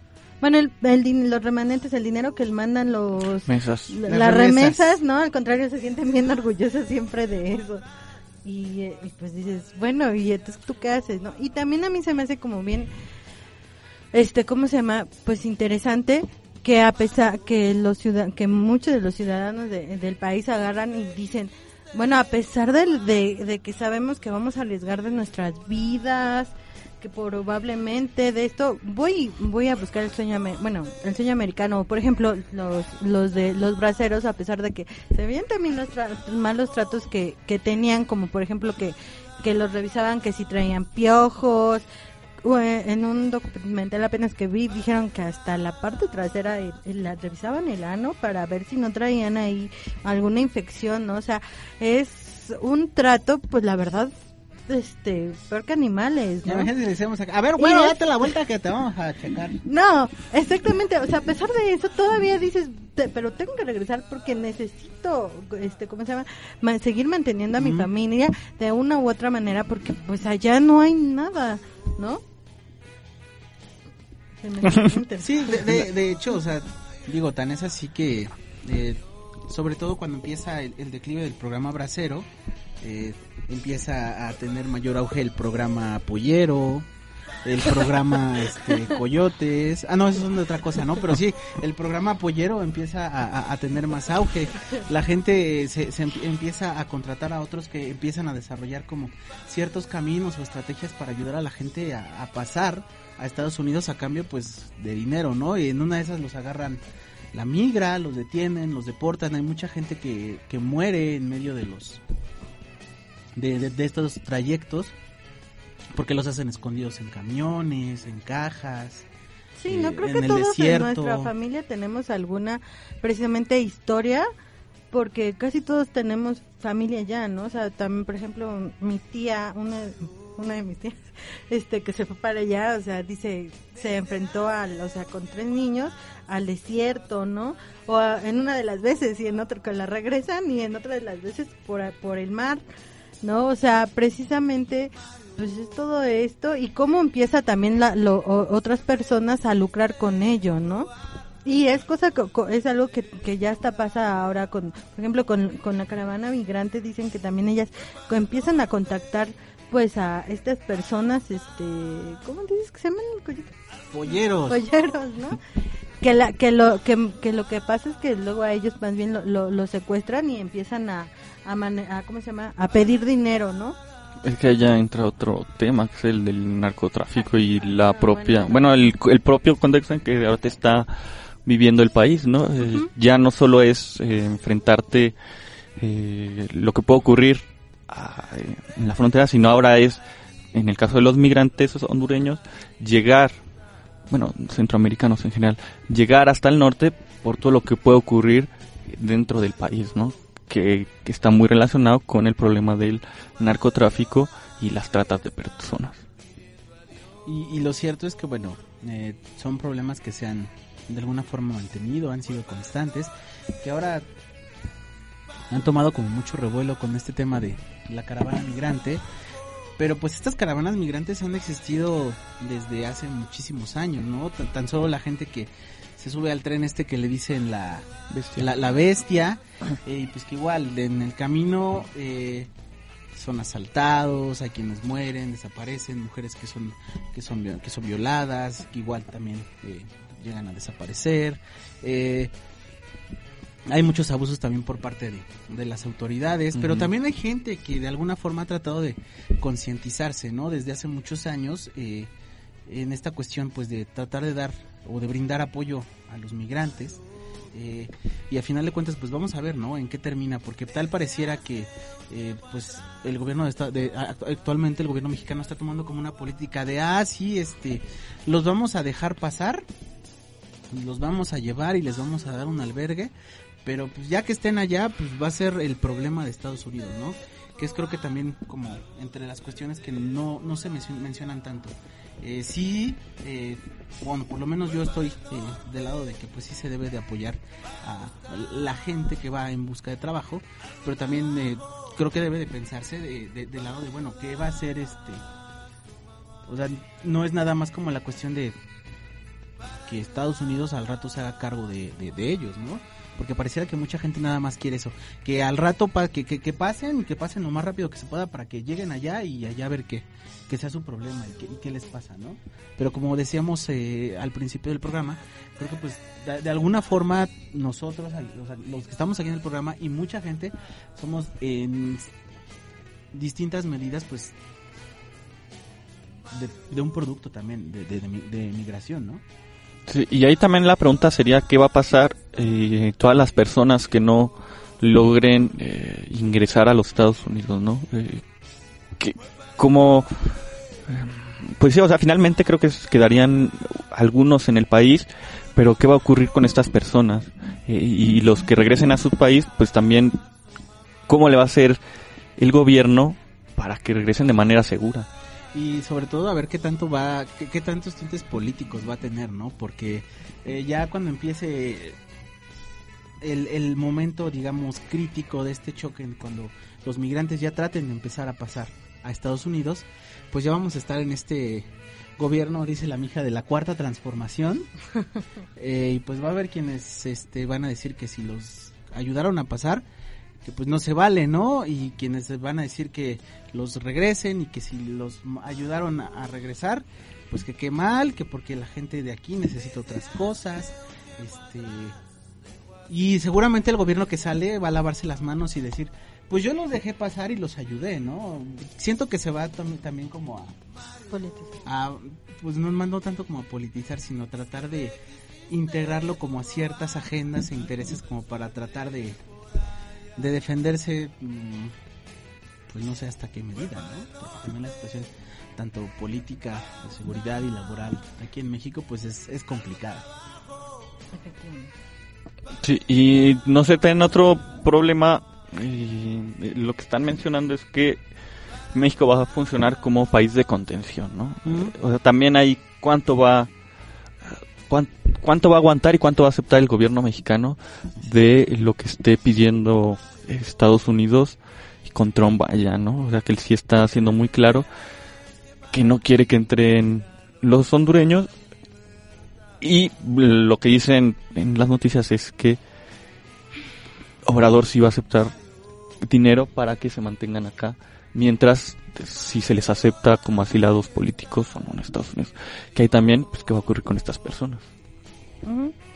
Bueno, el, el los remanentes, el dinero que mandan los Mesas. la- Las las remesas. remesas, ¿no? Al contrario, se sienten bien orgullosos siempre de eso. Y, eh, y pues dices, bueno, ¿y entonces tú qué haces, no? Y también a mí se me hace como bien, este, ¿cómo se llama? Pues interesante que a pesar que los ciudad que muchos de los ciudadanos de- del país agarran y dicen, bueno, a pesar de, de que sabemos que vamos a arriesgar de nuestras vidas, que probablemente de esto voy voy a buscar el sueño bueno el sueño americano. Por ejemplo los los de los braceros a pesar de que se veían también los tra- malos tratos que, que tenían como por ejemplo que que los revisaban que si traían piojos. En un documental apenas que vi dijeron que hasta la parte trasera eh, eh, la revisaban el ano para ver si no traían ahí alguna infección no o sea es un trato pues la verdad este peor que animales ¿no? Acá, a ver, bueno, Y es- date la vuelta que te vamos a checar. No, exactamente, o sea, a pesar de eso todavía dices, "Te- pero tengo que regresar porque necesito, este, ¿cómo se llama? Ma- seguir manteniendo a mi familia de una u otra manera porque pues allá no hay nada, ¿no? Se me sienten. Sí, de, de- de hecho, o sea, digo, tan es así que, eh, sobre todo cuando empieza el, el declive del programa Bracero, eh, empieza a tener mayor auge el programa Pollero, el programa este Coyotes, ah no, eso es otra cosa, ¿no? Pero sí, el programa Pollero empieza a, a- a tener más auge, la gente se, se empie- empieza a contratar a otros que empiezan a desarrollar como ciertos caminos o estrategias para ayudar a la gente a, a pasar a Estados Unidos a cambio pues de dinero, ¿no? Y en una de esas los agarran la migra, los detienen, los deportan, hay mucha gente que, que muere en medio de los de, de- de estos trayectos porque los hacen escondidos en camiones, en cajas. Sí, no eh, creo en que todos en desierto. nuestra familia tenemos alguna precisamente historia, porque casi todos tenemos familia ya, ¿no? O sea, también, por ejemplo, mi tía, una, una de mis tías, este, que se fue para allá, o sea, dice, se enfrentó al, o sea, con tres niños al desierto, ¿no? O a- en una de las veces y en otra que la regresan y en otra de las veces por, por el mar, ¿no? O sea, precisamente pues es todo esto y cómo empieza también la, lo- o- otras personas a lucrar con ello, ¿no? Y es cosa que es algo que, que ya está pasa ahora con, por ejemplo, con, con la caravana migrante dicen que también ellas empiezan a contactar pues a estas personas, este, ¿cómo dices que se llaman? Polleros. Polleros, ¿no? Que, la, que, lo, que, que lo que pasa es que luego a ellos más bien lo, lo, lo secuestran y empiezan a, a, mane- a, ¿cómo se llama? A pedir dinero, ¿no? Es que allá entra otro tema, que es el del narcotráfico y la propia, bueno, el, el propio contexto en que ahorita está viviendo el país, ¿no? Eh, ya no solo es eh, enfrentarte eh, lo que puede ocurrir ah, en la frontera, sino ahora es, en el caso de los migrantes hondureños, llegar, bueno, centroamericanos en general, llegar hasta el norte por todo lo que puede ocurrir dentro del país, ¿no? Que, que está muy relacionado con el problema del narcotráfico y las tratas de personas. Y, y lo cierto es que, bueno, eh, son problemas que se han de alguna forma mantenido, han sido constantes, que ahora han tomado como mucho revuelo con este tema de la caravana migrante. Pero pues estas caravanas migrantes han existido desde hace muchísimos años, ¿no? Tan, tan solo la gente que se sube al tren este que le dicen la Bestia. la, la bestia, eh, y pues que igual en el camino eh, son asaltados, hay quienes mueren, desaparecen, mujeres que son que son que son violadas, que igual también eh, llegan a desaparecer. eh, hay muchos abusos también por parte de, de las autoridades, pero también hay gente que de alguna forma ha tratado de concientizarse, ¿no? Desde hace muchos años eh, en esta cuestión, pues de tratar de dar o de brindar apoyo a los migrantes. eh, y a final de cuentas, pues vamos a ver, ¿no? En qué termina, porque tal pareciera que, eh, pues, el gobierno de, de act- actualmente el gobierno mexicano está tomando como una política de, ah, sí, este, los vamos a dejar pasar, los vamos a llevar y les vamos a dar un albergue, pero pues ya que estén allá, pues va a ser el problema de Estados Unidos, ¿no? Que es creo que también como entre las cuestiones que no, no se mencio- mencionan tanto. Eh, sí, eh, bueno, por lo menos yo estoy eh, del lado de que pues sí se debe de apoyar a la gente que va en busca de trabajo, pero también eh, creo que debe de pensarse de- de- del lado de, bueno, ¿qué va a hacer este? O sea, no es nada más como la cuestión de que Estados Unidos al rato se haga cargo de- de ellos, ¿no? Porque pareciera que mucha gente nada más quiere eso, que al rato pa, que, que, que pasen que pasen lo más rápido que se pueda para que lleguen allá y allá ver qué, qué sea su problema y qué, y qué les pasa, ¿no? Pero como decíamos eh, al principio del programa, creo que pues de, alguna forma nosotros, los que estamos aquí en el programa y mucha gente, somos en distintas medidas pues de, un producto también de, de migración, ¿no? Sí, y ahí también la pregunta sería qué va a pasar eh, todas las personas que no logren eh, ingresar a los Estados Unidos, ¿no? Eh, que, eh, pues sí, o sea, finalmente creo que quedarían algunos en el país, pero qué va a ocurrir con estas personas Eh, y los que regresen a su país, pues también cómo le va a hacer el gobierno para que regresen de manera segura. Y sobre todo a ver qué tanto va, qué, qué tantos tintes políticos va a tener, ¿no? Porque eh, ya cuando empiece el, el momento, digamos, crítico de este choque, en cuando los migrantes ya traten de empezar a pasar a Estados Unidos, pues ya vamos a estar en este gobierno, dice la mija, de la cuarta transformación. Eh, y pues va a haber quienes este, van a decir que si los ayudaron a pasar, que pues no se vale, ¿no? Y quienes van a decir que los regresen y que si los ayudaron a, a regresar, pues que qué mal, que porque la gente de aquí necesita otras cosas, este y seguramente el gobierno que sale va a lavarse las manos y decir, pues yo los dejé pasar y los ayudé, ¿no? Siento que se va tam- también como a a, pues no no tanto como a politizar, sino tratar de integrarlo como a ciertas agendas e intereses como para tratar de, de defenderse, mm, pues no sé hasta qué medida, ¿no? Porque también la situación tanto política, de seguridad y laboral aquí en México pues es, es complicada. Sí, y no sé, también otro problema, eh, lo que están mencionando es que México va a funcionar como país de contención, ¿no? O sea, también hay cuánto va cuánto va a aguantar y cuánto va a aceptar el gobierno mexicano de lo que esté pidiendo Estados Unidos y con Trump allá, ¿no? O sea, que él sí está haciendo muy claro que no quiere que entren los hondureños y lo que dicen en las noticias es que Obrador sí va a aceptar dinero para que se mantengan acá, mientras si se les acepta como asilados políticos o no en Estados Unidos. Que hay también, pues, ¿qué va a ocurrir con estas personas?